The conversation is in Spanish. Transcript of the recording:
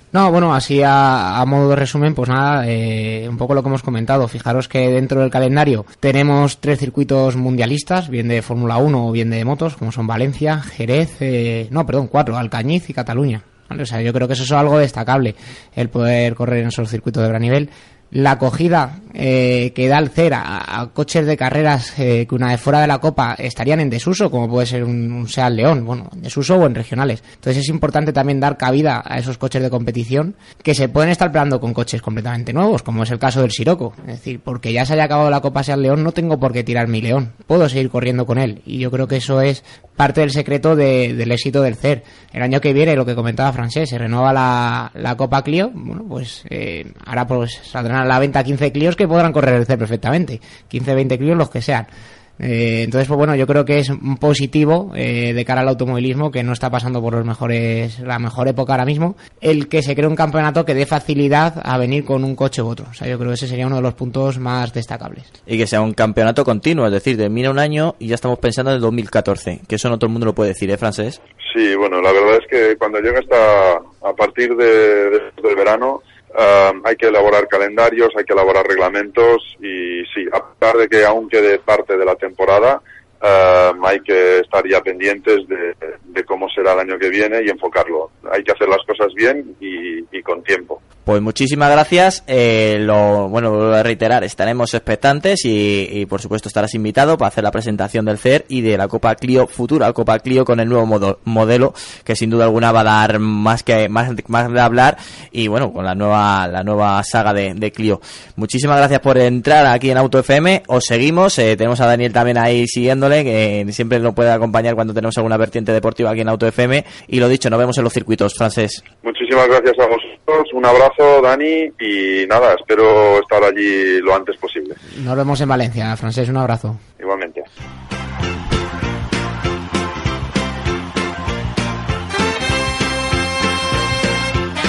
No, bueno, así a, a modo de resumen, pues nada, eh, un poco lo que hemos comentado. Fijaros que dentro del calendario tenemos tres circuitos mundialistas, bien de Fórmula 1 o bien de motos, como son Valencia, Jerez, eh, no, perdón, cuatro, Alcañiz y Cataluña. O sea, yo creo que eso es algo destacable, el poder correr en esos circuitos de gran nivel. La acogida eh, que da el CER a, coches de carreras eh, que una vez fuera de la Copa estarían en desuso, como puede ser un, un Seat León, bueno, en desuso o en regionales. Entonces es importante también dar cabida a esos coches de competición que se pueden estar peleando con coches completamente nuevos, como es el caso del Siroco. Es decir, porque ya se haya acabado la Copa Seat León, no tengo por qué tirar mi León. Puedo seguir corriendo con él. Y yo creo que eso es parte del secreto de- del éxito del CER. El año que viene, lo que comentaba Francés, se renueva la, la Copa Clio. Bueno, pues eh, ahora pues saldrán a la venta 15 Clios que podrán correr el perfectamente. 15, 20 Clios, los que sean. Eh, entonces, pues bueno, yo creo que es positivo eh, de cara al automovilismo que no está pasando por los mejores, la mejor época ahora mismo, el que se cree un campeonato que dé facilidad a venir con un coche u otro. O sea, yo creo que ese sería uno de los puntos más destacables. Y que sea un campeonato continuo, es decir, termina un año y ya estamos pensando en el 2014, que eso no todo el mundo lo puede decir, ¿eh, francés? Sí, bueno, la verdad es que cuando llega hasta a partir de, de- del verano ah, hay que elaborar calendarios, hay que elaborar reglamentos y sí, a pesar de que aún quede parte de la temporada, ah, hay que estar ya pendientes de, de cómo será el año que viene y enfocarlo. Hay que hacer las cosas bien y con tiempo. Pues muchísimas gracias. Eh, lo bueno, vuelvo a reiterar, estaremos expectantes y, por supuesto estarás invitado para hacer la presentación del CER y de la Copa Clio futura Copa Clio con el nuevo modo- modelo que sin duda alguna va a dar más que más, de hablar y bueno con la nueva la nueva saga de, de Clio. Muchísimas gracias por entrar aquí en Auto FM. Os seguimos. eh, tenemos a Daniel también ahí siguiéndole que siempre nos puede acompañar cuando tenemos alguna vertiente deportiva aquí en Auto FM y lo dicho nos vemos en los circuitos francés. Muchísimas gracias a vosotros, un abrazo Dani y nada, espero estar allí lo antes posible. Nos vemos en Valencia, Francés, un abrazo. Igualmente.